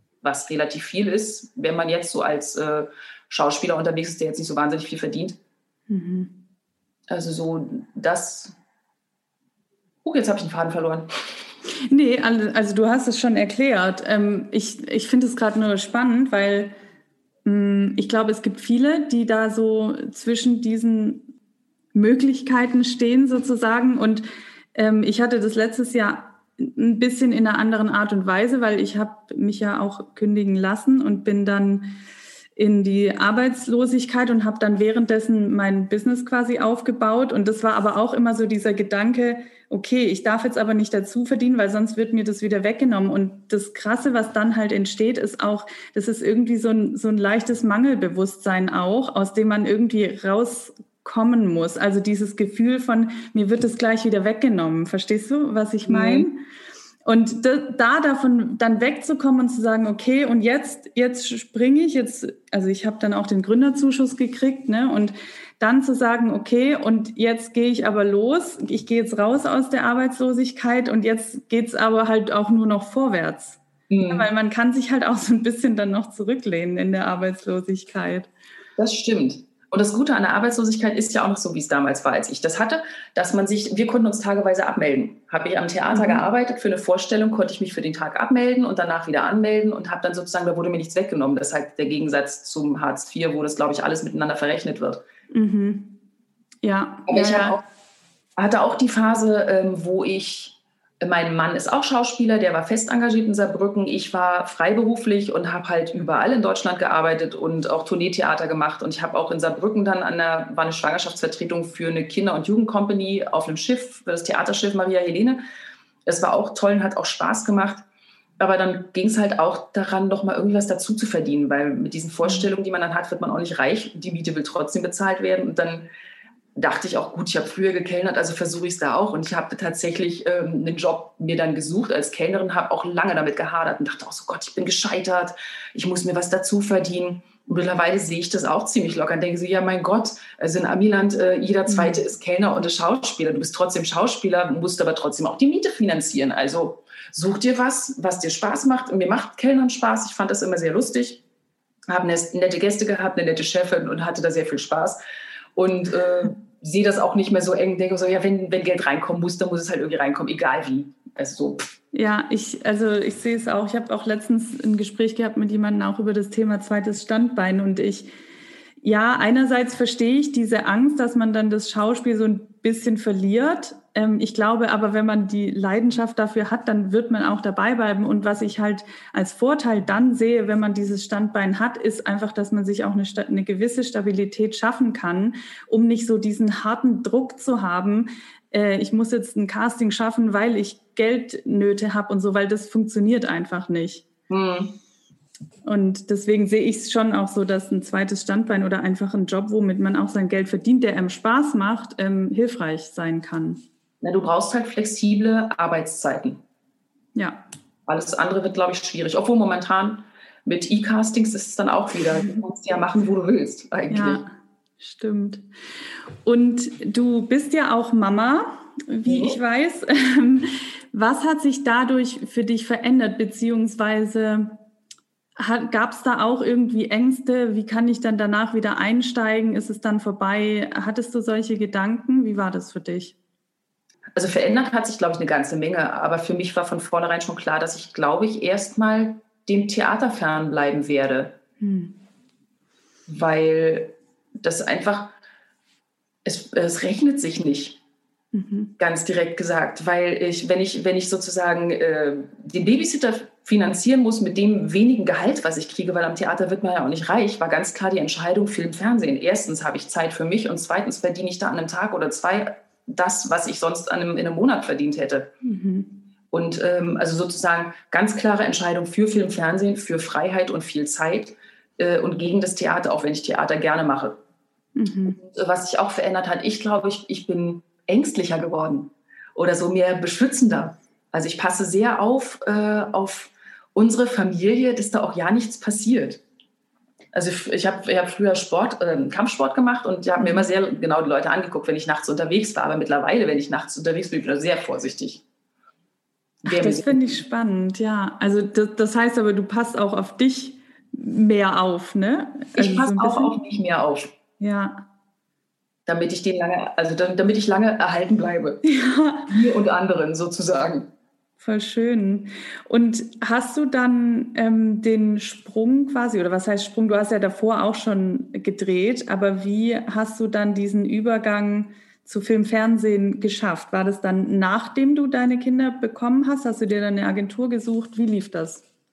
was relativ viel ist, wenn man jetzt so als äh, Schauspieler unterwegs ist, der jetzt nicht so wahnsinnig viel verdient. Mhm. Also so das. Oh, jetzt habe ich den Faden verloren. Nee, also du hast es schon erklärt. Ähm, ich ich finde es gerade nur spannend, weil mm, ich glaube, es gibt viele, die da so zwischen diesen Möglichkeiten stehen sozusagen und Ähm, ich hatte das letztes Jahr ein bisschen in einer anderen Art und Weise, weil ich habe mich ja auch kündigen lassen und bin dann in die Arbeitslosigkeit und habe dann währenddessen mein Business quasi aufgebaut. Und das war aber auch immer so dieser Gedanke, okay, ich darf jetzt aber nicht dazu verdienen, weil sonst wird mir das wieder weggenommen. Und das Krasse, was dann halt entsteht, ist auch, das ist irgendwie so ein, so ein leichtes Mangelbewusstsein auch, aus dem man irgendwie rauskommen muss. Also dieses Gefühl von, mir wird es gleich wieder weggenommen. Verstehst du, was ich meine? Mhm. Und da, davon dann wegzukommen und zu sagen, okay, und jetzt, jetzt springe ich, jetzt, also ich habe dann auch den Gründerzuschuss gekriegt, ne? Und dann zu sagen, okay, und jetzt gehe ich aber los, ich gehe jetzt raus aus der Arbeitslosigkeit und jetzt geht's aber halt auch nur noch vorwärts. Mhm. Ja, weil man kann sich halt auch so ein bisschen dann noch zurücklehnen in der Arbeitslosigkeit. Das stimmt. Und das Gute an der Arbeitslosigkeit ist ja auch noch so, wie es damals war, als ich das hatte, dass man sich, wir konnten uns tageweise abmelden. Habe ich am Theater mhm. gearbeitet, für eine Vorstellung konnte ich mich für den Tag abmelden und danach wieder anmelden und habe dann sozusagen, da wurde mir nichts weggenommen. Das ist halt der Gegensatz zum Hartz IV, wo das, glaube ich, alles miteinander verrechnet wird. Mhm. Ja. Aber ja, ich ja. Auch, hatte auch die Phase, ähm, wo ich mein Mann ist auch Schauspieler, der war fest engagiert in Saarbrücken. Ich war freiberuflich und habe halt überall in Deutschland gearbeitet und auch Tourneetheater gemacht. Und ich habe auch in Saarbrücken dann an der, war eine Schwangerschaftsvertretung für eine Kinder- und Jugendcompany auf einem Schiff, für das Theaterschiff Maria Helene. Es war auch toll und hat auch Spaß gemacht. Aber dann ging es halt auch daran, noch mal irgendwie was dazu zu verdienen, weil mit diesen Vorstellungen, die man dann hat, wird man auch nicht reich. Die Miete will trotzdem bezahlt werden. Und dann dachte ich auch, gut, ich habe früher gekellnert, also versuche ich es da auch. Und ich habe tatsächlich ähm, einen Job mir dann gesucht als Kellnerin, habe auch lange damit gehadert und dachte auch so, Gott, ich bin gescheitert, ich muss mir was dazu verdienen. Und mittlerweile sehe ich das auch ziemlich locker und denke so, ja, mein Gott, also in Amiland, äh, jeder Zweite mhm. ist Kellner und ist Schauspieler. Du bist trotzdem Schauspieler, musst aber trotzdem auch die Miete finanzieren. Also such dir was, was dir Spaß macht. Und mir macht Kellnern Spaß. Ich fand das immer sehr lustig. Habe nette Gäste gehabt, eine nette Chefin und hatte da sehr viel Spaß und äh, sehe das auch nicht mehr so eng. Denke so, ja, wenn, wenn Geld reinkommen muss, dann muss es halt irgendwie reinkommen, egal wie. Also so. Ja, ich, also ich sehe es auch. Ich habe auch letztens ein Gespräch gehabt mit jemandem auch über das Thema zweites Standbein und ich ja, einerseits verstehe ich diese Angst, dass man dann das Schauspiel so ein bisschen verliert. Ähm, ich glaube aber, wenn man die Leidenschaft dafür hat, dann wird man auch dabei bleiben. Und was ich halt als Vorteil dann sehe, wenn man dieses Standbein hat, ist einfach, dass man sich auch eine, eine gewisse Stabilität schaffen kann, um nicht so diesen harten Druck zu haben. Äh, ich muss jetzt ein Casting schaffen, weil ich Geldnöte habe und so, weil das funktioniert einfach nicht. Hm. Und deswegen sehe ich es schon auch so, dass ein zweites Standbein oder einfach ein Job, womit man auch sein Geld verdient, der einem Spaß macht, ähm, hilfreich sein kann. Na, du brauchst halt flexible Arbeitszeiten. Ja. Alles andere wird, glaube ich, schwierig. Obwohl momentan mit E-Castings ist es dann auch wieder, du kannst ja machen, wo du willst, eigentlich. Ja, stimmt. Und du bist ja auch Mama, wie ja. ich weiß. Was hat sich dadurch für dich verändert, beziehungsweise Gab es da auch irgendwie Ängste? Wie kann ich dann danach wieder einsteigen? Ist es dann vorbei? Hattest du solche Gedanken? Wie war das für dich? Also verändert hat sich, glaube ich, eine ganze Menge. Aber für mich war von vornherein schon klar, dass ich, glaube ich, erstmal dem Theater fernbleiben werde. Hm. Weil das einfach, es, es rechnet sich nicht. Mhm. Ganz direkt gesagt, weil ich, wenn ich, wenn ich sozusagen äh, den Babysitter finanzieren muss mit dem wenigen Gehalt, was ich kriege, weil am Theater wird man ja auch nicht reich, war ganz klar die Entscheidung Film, Fernsehen. Erstens habe ich Zeit für mich und zweitens verdiene ich da an einem Tag oder zwei das, was ich sonst an einem, in einem Monat verdient hätte. Mhm. Und ähm, also sozusagen ganz klare Entscheidung für Film, Fernsehen, für Freiheit und viel Zeit äh, und gegen das Theater, auch wenn ich Theater gerne mache. Mhm. Und, was sich auch verändert hat, ich glaube, ich, ich bin ängstlicher geworden oder so mehr beschützender. Also ich passe sehr auf, äh, auf unsere Familie, dass da auch ja nichts passiert. Also ich, habe hab früher Sport, äh, Kampfsport gemacht und ich habe mir immer sehr genau die Leute angeguckt, wenn ich nachts unterwegs war. Aber mittlerweile, wenn ich nachts unterwegs bin, bin ich sehr vorsichtig. Ach, das finde ich spannend, ja. Also das, das, heißt aber, du passt auch auf dich mehr auf, ne? Also ich passe so auch auf mich mehr auf. Ja. Damit ich den lange, also damit ich lange erhalten bleibe. Ja. Mir und anderen sozusagen. Voll schön. Und hast du dann ähm, den Sprung quasi, oder was heißt Sprung? Du hast ja davor auch schon gedreht, aber wie hast du dann diesen Übergang zu Film, Fernsehen geschafft? War das dann nachdem du deine Kinder bekommen hast? Hast du dir dann eine Agentur gesucht? Wie lief das?